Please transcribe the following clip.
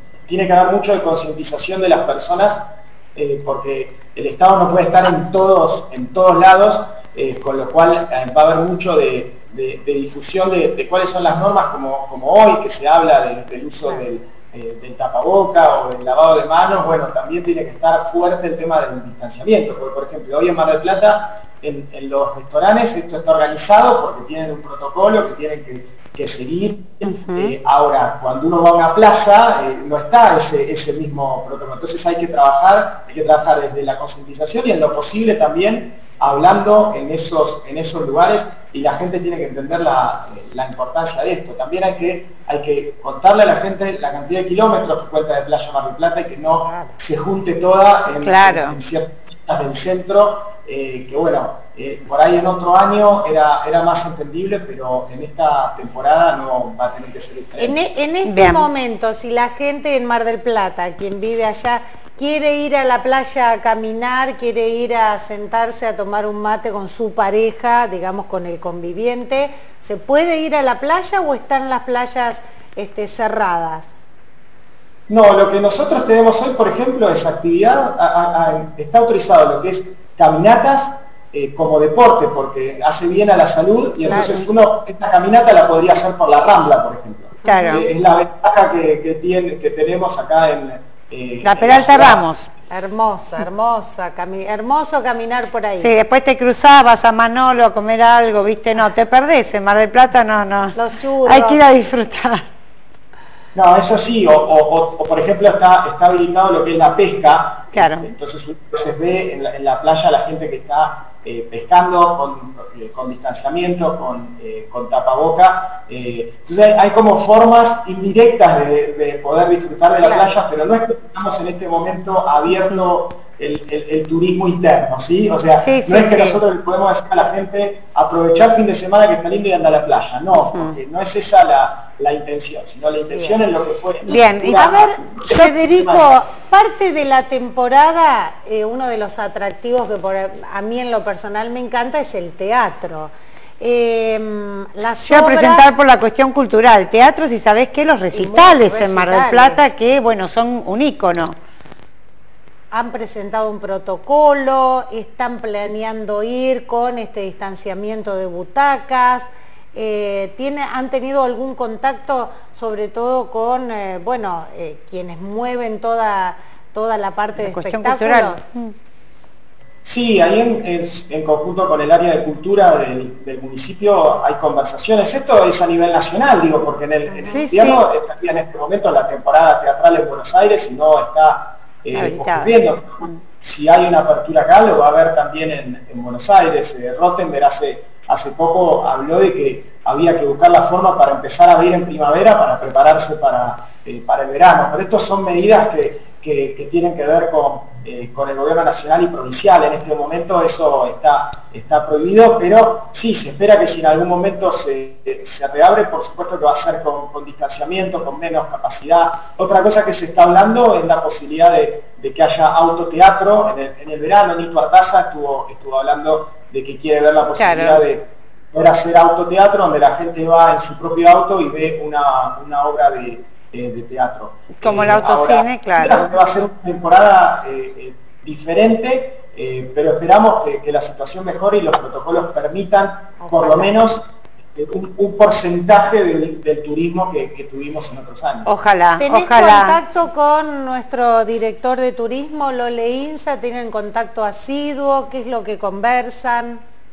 tiene que haber mucho de concientización de las personas, eh, porque el Estado no puede estar en todos, en todos lados, eh, con lo cual va a haber mucho de, difusión de, cuáles son las normas, como, como hoy, que se habla del uso del, tapaboca o del lavado de manos, bueno, también tiene que estar fuerte el tema del distanciamiento, porque por ejemplo, hoy en Mar del Plata, en, en los restaurantes esto está organizado porque tienen un protocolo que tienen que que seguir. Eh, ahora, cuando uno va a una plaza, eh, no está ese, ese mismo protocolo. Entonces hay que trabajar, hay que trabajar desde la concientización y en lo posible también hablando en esos, en esos lugares y la gente tiene que entender la, importancia de esto. También hay que, hay que contarle a la gente la cantidad de kilómetros que cuenta de Playa Mar del Plata y que no se junte toda en, en ciertas del centro, eh, que bueno, eh, por ahí en otro año era, era más entendible, pero en esta temporada no va a tener que ser diferente. En, e, este momento, si la gente en Mar del Plata, quien vive allá, quiere ir a la playa a caminar, quiere ir a sentarse a tomar un mate con su pareja, digamos con el conviviente, ¿se puede ir a la playa o están las playas este, cerradas? No, lo que nosotros tenemos hoy, por ejemplo, es actividad, está autorizado lo que es caminatas eh, como deporte porque hace bien a la salud y entonces uno, esta caminata la podría hacer por la Rambla, por ejemplo. Claro. Eh, es la ventaja que, tiene, que tenemos acá en... Eh, la Peralta Ramos. Hermosa, hermosa, hermoso caminar por ahí. Sí, después te cruzabas a Manolo a comer algo, viste, no, te perdés, en Mar del Plata no, no. Los churros. Hay que ir a disfrutar. No, eso sí, o, por ejemplo está, está habilitado lo que es la pesca. Claro. Entonces se ve en la, playa la gente que está eh, pescando con, eh, distanciamiento, con, eh, con tapaboca. entonces hay, como formas indirectas de, poder disfrutar de la playa, pero no es que estamos en este momento abierto el, turismo interno, ¿sí? O sea, no es que nosotros le podemos decir a la gente aprovechar el fin de semana que está lindo y anda a la playa, no, porque no es esa la, intención, sino la intención es lo que fue. Bien, y a ver, Federico, parte de la temporada, eh, uno de los atractivos que a mí en lo personal me encanta es el teatro. Eh, las Yo a presentar por la cuestión cultural, teatros y sabés que los recitales, en Mar del Plata, que bueno, son un ícono. Han presentado un protocolo, están planeando ir con este distanciamiento de butacas, eh, tiene, han tenido algún contacto sobre todo con, eh, bueno, eh, quienes mueven toda, toda la parte de espectáculos. Mm. Sí, ahí en, conjunto con el área de cultura del, municipio hay conversaciones. Esto es a nivel nacional, digo, porque en el, en estaría en este momento la temporada teatral en Buenos Aires y no está eh, ocurriendo. Si hay una apertura acá, lo va a haber también en, Buenos Aires. Eh, Rottenberg hace, hace poco habló de que había que buscar la forma para empezar a abrir en primavera para prepararse para, eh, para el verano. Pero estas son medidas que, que, tienen que ver con, eh, con, el gobierno nacional y provincial. En este momento eso está, está prohibido, pero sí, se espera que si en algún momento se, se reabre, por supuesto que va a ser con, distanciamiento, con menos capacidad. Otra cosa que se está hablando es la posibilidad de, que haya autoteatro en el, en el verano. Nito Artaza estuvo, estuvo hablando de que quiere ver la posibilidad de poder hacer autoteatro donde la gente va en su propio auto y ve una, una obra de, de teatro. Como el autocine, claro. Va a ser una temporada diferente, pero esperamos que, la situación mejore y los protocolos permitan por lo menos un, porcentaje del, turismo que, tuvimos en otros años. Ojalá, ¿Tenés ojalá. contacto con nuestro director de turismo, Lole Insa? ¿Tienen contacto asiduo? ¿Qué es lo que conversan?